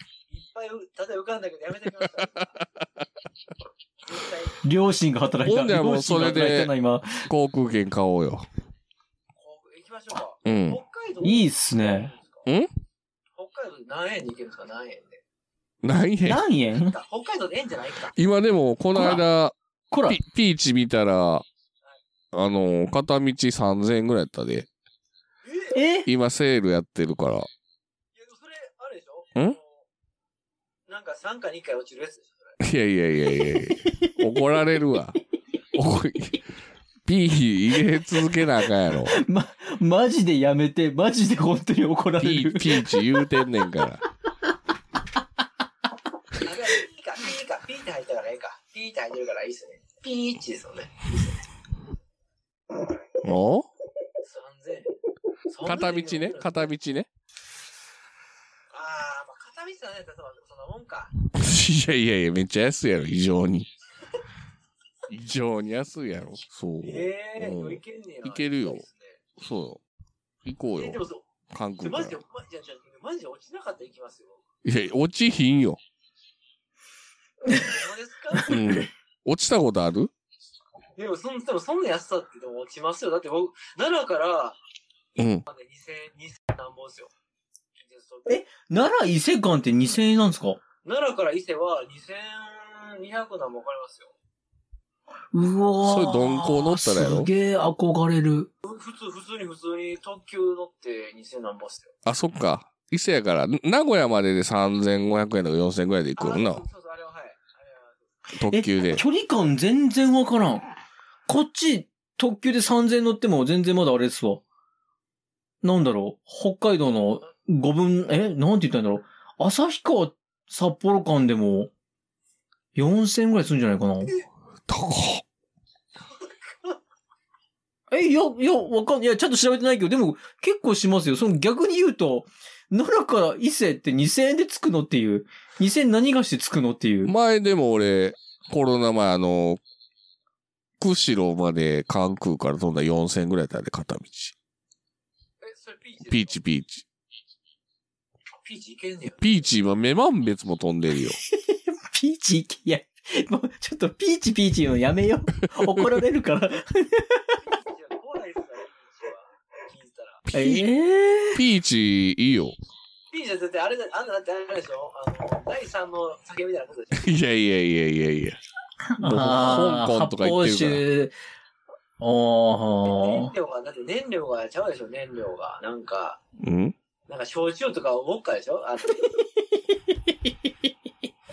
ぱいただ浮かんだけどやめてください。絶対、両親が働いた。ほんではもう両親が働いたな、今。航空券買おうよ。こう行きましょうか。うん。北海道いいっすね。ん北海道で何円で行けるんですか何円で。何 円何円北海道で円じゃないか。今でも、この間、こらピ、ピーチ見たら、あの、片道3000円ぐらいやったで。えいや、え今、セールやってるから。それ、あれでしょんあのなんか3か2回落ちるやつでしょそれいやいやいやいやいや怒られるわ。おいピー入れ続けなあかんやろ。マジでやめて、マジで本当に怒られピるー、。ピーチ言うてんねんから。あれはピーか、ピーか、ピーって入ったからええか。ピーって入ってるからいいっすね。ピーチですよね。お3000円。片道ね、片道ね。ああ、まあ、片道だね、例えばそんなもんか。 いやいやいや、めっちゃ安いやろ、異常に。異常に安いやろ。そう。ええうんいけんねや。いけるよいいですねそうよ。行こうえでよ、もそう、韓で国マかジで、ら。ま、じゃあじゃあマジで落ちなかったら行きますよ。 いや、落ちひんよ。ほんまですか うん。落ちたことあるでも、そん、でもそんな安さってでも落ちますよ。だって僕、奈良から、うん。まあね、2000、2000何本ですよ。え奈良伊勢間って2000円なんですか奈良から伊勢は2200何本かかりますよ。うわーそれ鈍行乗ったらやろすげえ憧れる。ふ普通、普通に普通に特急乗って2000何本っすよ。あ、そっか。伊勢やから、ん名古屋までで3500円とか4000円ぐらいで行くよあなそう。そうそう、あれははい。あれは特急でえ。距離感全然わからん。こっち、特急で3000乗っても全然まだあれですわ。なんだろう北海道の5分、えなんて言ったらいいんだろう旭川、札幌間でも4000円ぐらいするんじゃないかな高っえ、いや、いや、わかん、いや、ちゃんと調べてないけど、でも、結構しますよ。その逆に言うと、奈良から伊勢って2000円で着くのっていう。2000円何がして着くのっていう。前でも俺、コロナ前あの、釧路まで関空から飛んだ4000円ぐらいだったで、片道。え、それピーチですかピー。チピーチ。ピーチ行けんねや。ピーチ今、メマン別も飛んでるよ。ピーチ、いや、もう、ちょっとピーチピーチ言うのやめよ う。怒られるから。ピーチは怖いっすから、ピーチは。聞いたら。えピピーチ、いいよ。ピーチは絶対あれだ、あんなだってあれでしょあの、第三の酒みたいなことでしょ いやいやいやいやいや。もうあー香港とか行ってるから発泡燃酒。料が、だって燃料がちゃうでしょ、燃料が。なんか、うんなんか焼酎とかウォッカでしょあの、あー